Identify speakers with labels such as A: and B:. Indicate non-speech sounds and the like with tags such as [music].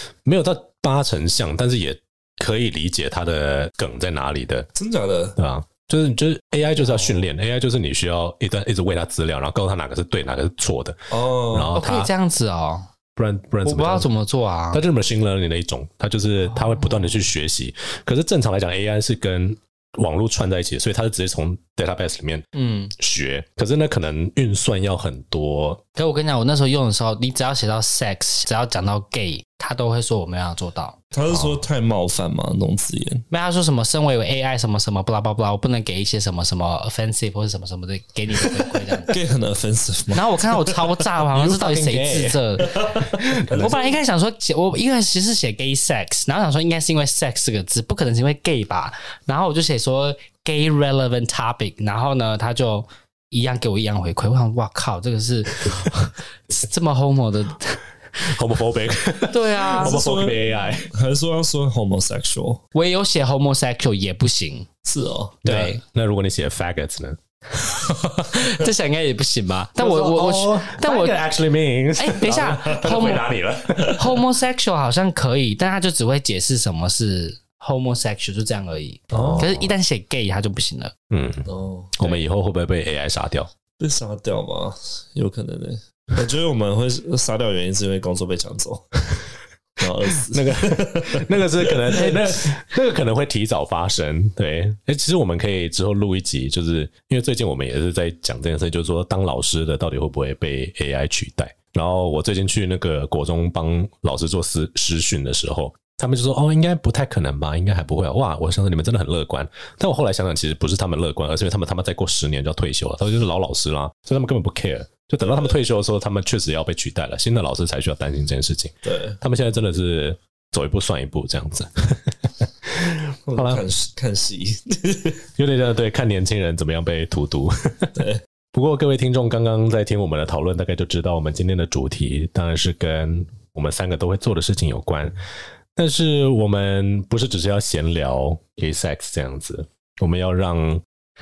A: 没有到八成像，但是也可以理解他的梗在哪里的，
B: 真假的？
A: 对吧？就是就是 AI 就是要训练、a i 就是你需要一段一直喂他资料，然后告诉他哪个是对，哪个是错的，然
B: 哦，
A: 后
C: 我可以
A: 他
C: 这样子哦，
A: 不然不然
C: 我
A: 怎
C: 不
A: 么
C: 知道
A: 样
C: 怎么做啊
A: 它。就是 machine learning 的一种，它就是它会不断的去学习。可是正常来讲，AI 是跟网络串在一起的，所以它是直接从 database 里面
C: 嗯，
A: 学。可是呢，可能运算要很多，
C: 可我跟你讲，我那时候用的时候，你只要写到 sex，只要讲到 gay，他都会说我没有办法做到。
B: 他是说太冒犯嘛，那种字眼。
C: 没有，他说什么身为 AI 什么什么 blah blah blah，我不能给一些什么什么 offensive 或者什么什么的给你的回馈这样。
B: gay 很 offensive 吗？
C: [laughs] 然后我看到我超炸，我好像是到底谁自责？ [laughs] 我本来一开始想说，我一开始是写 gay sex，然后想说应该是因为 sex 这个字，不可能是因为 gay 吧？然后我就写说 gay relevant topic，然后呢，他就一样给我一样回馈。我想，哇靠，这个是 [laughs] 这么 homo 的，
A: homophobic
C: [laughs] 对啊，
A: homophobic AI。
B: 还是说要说 homosexual？
C: 我也有写 homosexual 也不行，
B: 是哦，
C: 对，
A: 啊那，那如果你写 faggots 呢？
C: 这想应该也不行吧？但我我我，但我
A: 哦 faggot
C: [laughs]
A: actually means
C: 哎，等一下
A: 他就回
C: ，homo
A: 答你了。
C: homosexual 好像可以，但他就只会解释什么是 homosexual，就这样而已。
B: 哦
C: 可是，一旦写 gay，他就不行了。
A: 嗯，
B: 哦，
A: 我们以后会不会被 AI 杀掉？
B: 被杀掉吗？有可能的、我觉得我们会杀掉，原因是因为工作被抢走，然后饿死。
A: 那个 [laughs] 那个是可能，那那个可能会提早发生。对，哎、其实我们可以之后录一集，就是因为最近我们也是在讲这件事，就是说当老师的到底会不会被 AI 取代。然后我最近去那个国中帮老师做师师训的时候。他们就说：“哦，应该不太可能吧，应该还不会啊。”哇，我想想，你们真的很乐观。但我后来想想，其实不是他们乐观，而是因为他们他妈再过十年就要退休了，他们就是老老师啦，所以他们根本不 care。就等到他们退休的时候，他们确实要被取代了，新的老师才需要担心这件事情。
B: 对，
A: 他们现在真的是走一步算一步这样子，
B: 我
A: 好啦
B: 们看看戏，
A: 有点像对看年轻人怎么样被荼毒。不过各位听众刚刚在听我们的讨论，大概就知道我们今天的主题当然是跟我们三个都会做的事情有关。但是我们不是只是要闲聊 gay sex 这样子，我们要让，